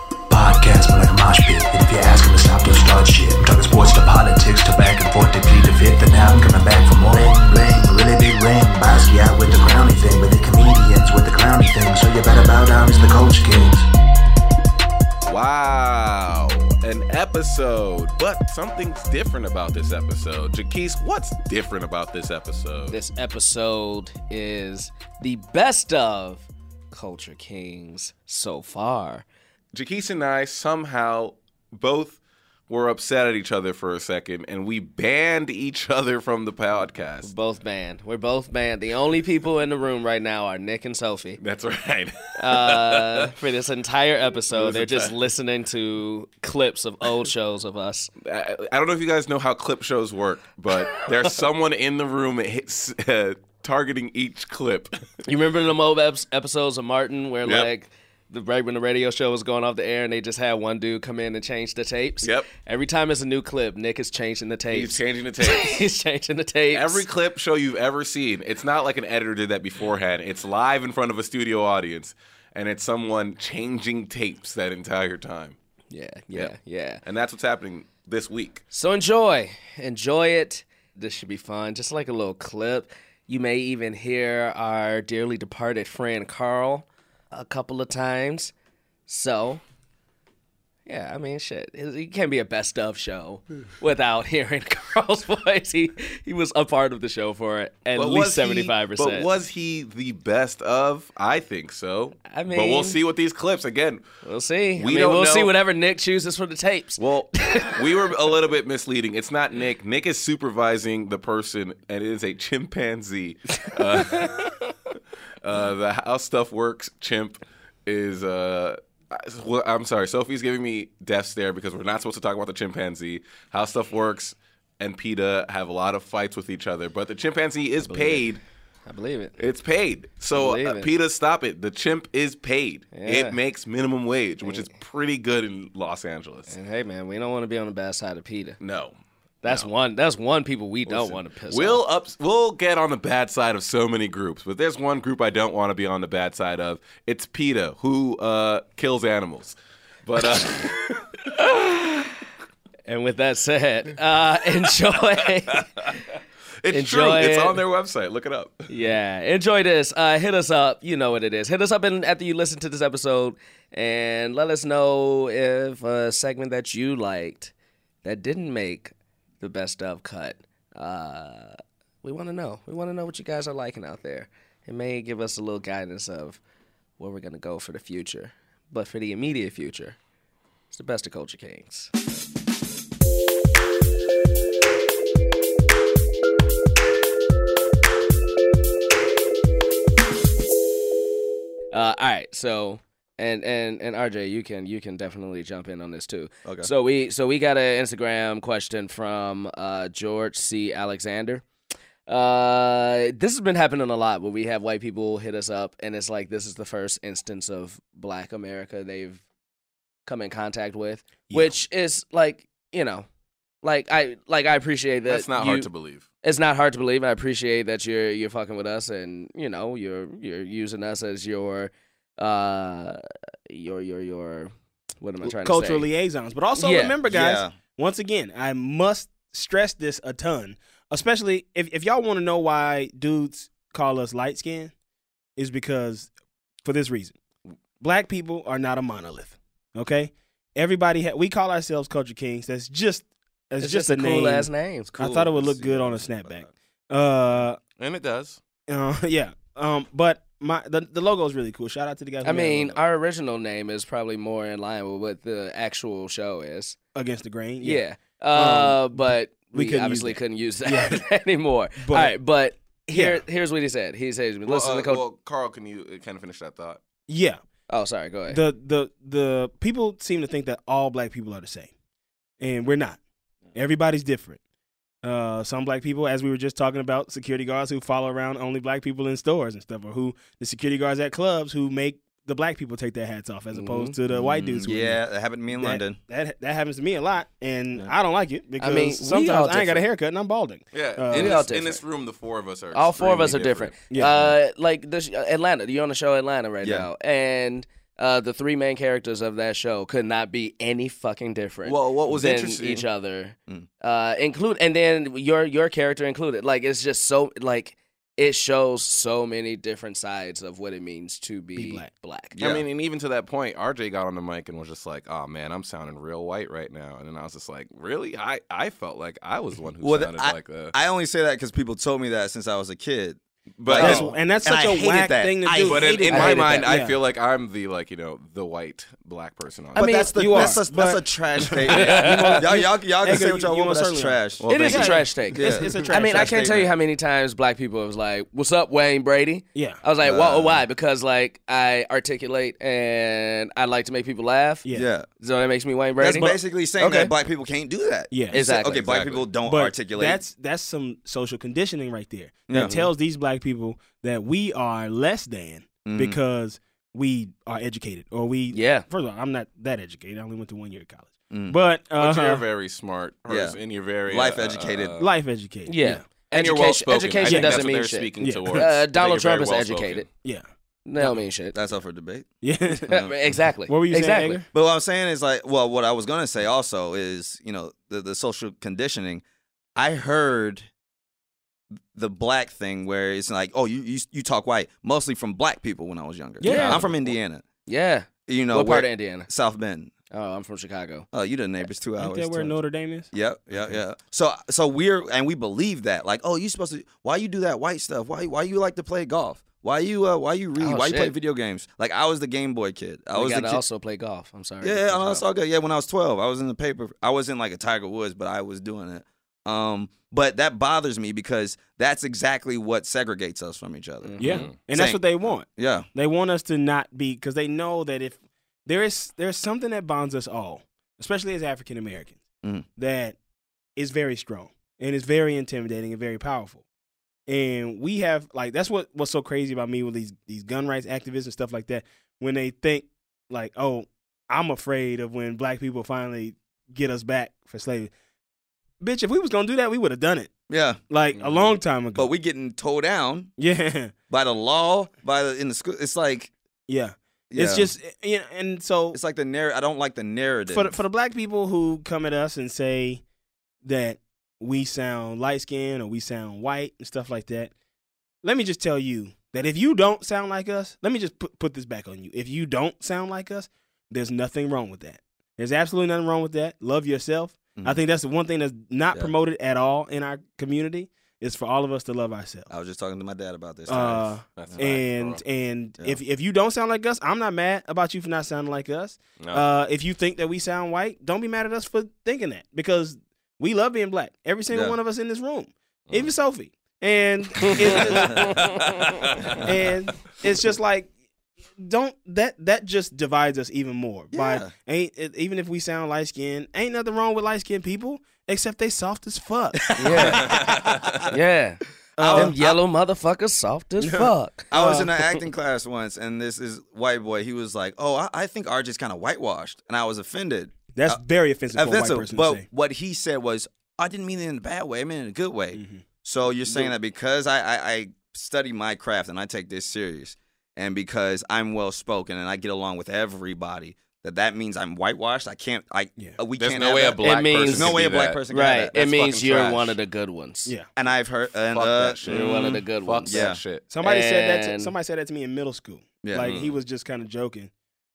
Podcast but like a mosh pit. And if you ask him to stop, he'll start shit. I'm talking sports to politics to back and forth to plead the fifth. And now I'm coming back for more. Bling, bling, a really big ring. Basquiat with the crowny thing, but the comedians with the clowny thing. So you better bow down as the coach kings. Wow, an episode. But something's different about this episode. Jaquise, what's different about this episode? This episode is the best of Culture Kings so far. Jaquise and I somehow both were upset at each other for a second and we banned each other from the podcast. Both banned. We're both banned. The only people in the room right now are Nick and Sophie. That's right. Uh, for this entire episode, they're just listening to clips of old shows of us. I, I don't know if you guys know how clip shows work, but there's someone in the room that hits, uh, targeting each clip. You remember the old eps- episodes of Martin where Yep. like the right when the radio show was going off the air and they just had one dude come in and change the tapes. Yep. Every time it's a new clip, Nick is changing the He's tapes. changing the tape. He's changing the tapes. Every clip show you've ever seen, it's not like an editor did that beforehand. It's live in front of a studio audience, and it's someone changing tapes that entire time. yeah, yeah, Yep. yeah. And that's what's happening this week. So enjoy, enjoy it. This should be fun. Just like a little clip. You may even hear our dearly departed friend Carl a couple of times. So, yeah, I mean, shit, it it can't be a best of show without hearing Carl's voice. He he was a part of the show for at But least was he- seventy five But percent. was he the best of? I think so. I but we'll mean- see with these clips again. We'll see. I We mean, don't we'll see know- whatever Nick chooses from the tapes. Well, we were a little bit misleading. It's not Nick. Nick is supervising the person, and it is a chimpanzee. Uh, uh, the How Stuff Works chimp is. Uh, I- well, I'm sorry. Sophie's giving me death stare because we're not supposed to talk about the chimpanzee. How Stuff Works and PETA have a lot of fights with each other, but the chimpanzee is paid. I believe it. It's paid. So Believe uh, it. PETA, stop it. The chimp is paid. Yeah. It makes minimum wage, which is pretty good in Los Angeles. And hey, man, we don't want to be on the bad side of Peter. No. That's one. That's one people we don't want to piss we'll off. up we'll get on the bad side of so many groups, but there's one group I don't want to be on the bad side of. It's PETA, who uh, kills animals. But uh, And with that said, uh, enjoy. it's true. Enjoy It's it. on their website. Look it up. yeah, enjoy this. Uh, hit us up. You know what it is. Hit us up and after you listen to this episode, and let us know if a segment that you liked that didn't make the best of cut. Uh, we want to know. We want to know what you guys are liking out there. It may give us a little guidance of where we're gonna go for the future, but for the immediate future, it's the best of Culture Kings. Uh, all right, so and and and RJ, you can you can definitely jump in on this too. Okay. So we so we got an Instagram question from uh, George C. Alexander. Uh, this has been happening a lot where we have white people hit us up, and it's like this is the first instance of Black America they've come in contact with, Yeah. which is like you know, like I like I appreciate that. That's not you- hard to believe. it's not hard to believe. I appreciate that you're you're fucking with us, and you know you're you're using us as your uh your your your what am I trying cultural to say? liaisons. But also Yeah. remember, guys, Yeah. once again, I must stress this a ton, especially if, if y'all want to know why dudes call us light skin, is because for this reason black people are not a monolith, okay? Everybody, ha- we call ourselves culture kings. That's just that's It's just, a cool name. ass name. I thought it would look good on a snapback. Uh, and it does. uh, yeah. Um, but my the, the logo is really cool. Shout out to the guys. who uh, I made the mean, logo. our original name is probably more in line with what the actual show is. against the grain. Yeah. Uh, but Um, we we, couldn't use obviously that. couldn't use that anymore. But- All right, but here here's what he said. He says, "Listen to the coach." uh, Carl, can you kind of finish that thought? yeah. oh, sorry. Go ahead. the the the people seem to think that all black people are the same, and we're not. Mm. Everybody's different. Uh, some black people, as we were just talking about, security guards who follow around only black people in stores and stuff, or who the security guards at clubs who make the black people take their hats off as opposed to the white Mm, dudes. who- Mm-hmm. Yeah, that happened to me in that, London. That that happens to me a lot, and I don't like it because mean, we sometimes I all ain't got a different. haircut and I'm balding. Yeah, Uh, in, we all this, in this different. room, the four of us are. All four of us are extremely different. Yeah. Uh, like this, Atlanta. You're on the show Atlanta right Yeah. now, and uh, the three main characters of that show could not be any fucking different. Well, what was than interesting- each other, Mm. uh, include, and then your your character included. Like it's just so like it shows so many different sides of what it means to be, Be black. Yeah. I mean, and even to that point, RJ got on the mic and was just like, "Oh man, I'm sounding real white right now," and then I was just like, "Really? I I felt like I was the one who Well, th- sounded like that." I only say that because people told me that since I was a kid. but Like, That's, Oh. and that's And such I a hated whack that. thing to I do. but in, in I my hated mind, that. I Yeah. feel like I'm the like you know the white black person. On I But it. mean, that's the you that's, are, a, that's but- a trash statement. y'all, y'all, y'all can Edgar, say what y'all you- you most want, but that's certainly- trash. Well, it is thank a you. trash take. Yeah. It's, it's a trash. I mean, I trash can't tell statement. you how many times black people was like, "What's up, Wayne Brady?" Yeah. I was like, "Why? oh, Why?" Because like I articulate and I like to make people laugh. Yeah. yeah. So that makes me Wayne That's Brady. basically saying Okay. that black people can't do that. Yeah. You said, Exactly, okay, black exactly. people don't but articulate. That's that's some social conditioning right there. Yeah. That tells these black people that we are less than Mhm. because we are educated or we. Yeah. First of all, I'm not that educated. I only went to one year of college, Mm. but Uh-huh. uh, But you're very smart, or Yeah. and you're very uh, Life educated. life educated. Yeah. and education, you're well spoken. I education think that's doesn't what mean they're shit. Speaking Yeah. towards. I Uh, think Donald you're very Trump is well spoken. educated. yeah, That don't mean shit. that's up for debate. yeah. yeah. Uh, exactly. What were you saying, exactly. Edgar? But what I'm saying is like, well, what I was gonna say also is, you know, the, the social conditioning. I heard the black thing where it's like, oh, you, you you talk white, mostly from black people when I was younger. Yeah. I'm from Indiana. Yeah. You know, what where- part of Indiana? South Bend. Oh, I'm from Chicago. Oh, you the neighbors two Ain't hours. that where two hours. Notre Dame is? Yep, yeah, yeah. So, so we're and we believe that, like, oh, you supposed to? Why you do that white stuff? Why, why you like to play golf? Why you, uh, why you read? Oh, why you play shit. video games? Like, I was the Game Boy kid. I I was the gotta kid. also play golf. I'm sorry. Yeah, yeah, no, it's all good. Yeah, when I was twelve, I was in the paper. I wasn't like a Tiger Woods, but I was doing it. Um, but that bothers me because that's exactly what segregates us from each other. Yeah, Mm-hmm. Mhm. and that's Same. what they want. Yeah, They want us to not be because they know that if there is there's something that bonds us all, especially as African Americans, Mhm. that is very strong and is very intimidating and very powerful. And we have like that's what what's so crazy about me with these these gun rights activists and stuff like that when they think like oh I'm afraid of when black people finally get us back for slavery. Bitch, if we was gonna do that, we would have done it yeah. like a long time ago. Mm. But we getting towed down yeah, by the law, by the in the school. It's like yeah. yeah. It's just eh, yeah, and so it's like the narr. I don't like the narrative. for the, for the black people who come at us and say that we sound light skinned or we sound white and stuff like that, let me just tell you that if you don't sound like us, let me just put, put this back on you. If you don't sound like us, there's nothing wrong with that. There's absolutely nothing wrong with that. Love yourself. I Mhm. think that's the one thing that's not Yeah. promoted at all in our community is for all of us to love ourselves. I was just talking to my dad about this. Uh, That's facts, and bro. and Yeah. if if you don't sound like us, I'm not mad about you for not sounding like us. No. Uh, if you think that we sound white, don't be mad at us for thinking that because we love being black. Every single Yeah. Mm. one of us in this room, even Sophie. And it's, and it's just like don't that that just divides us even more. Yeah. By ain't it, even if we sound light skinned, ain't nothing wrong with light skinned people except they soft as fuck. Yeah. yeah. Them yellow motherfuckers soft as fuck. Uh, I was in an acting class once, and this is white boy. He was like, "Oh, I, I think RJ's kind of whitewashed," and I was offended. That's very offensive, for a white offensive. person But to say. what he said was, "I didn't mean it in a bad way. I meant it in a good way." Mm-hmm. So you're saying that because I, I, I study my craft and I take this serious, and because I'm well spoken and I get along with everybody, that that means I'm whitewashed. I can't. I Yeah. uh, we There's can't. have no way a that. black It means- There's person no can way do a black that. person can have Right. that. It That's means fucking you're trash. one of the good ones. Yeah. And I've heard and Fuck uh, that shit. You're one of the good Fuck ones. yeah. that shit. Somebody said that. To, And- somebody said that to me in middle school. Yeah. Like Mm. he was just kind of joking,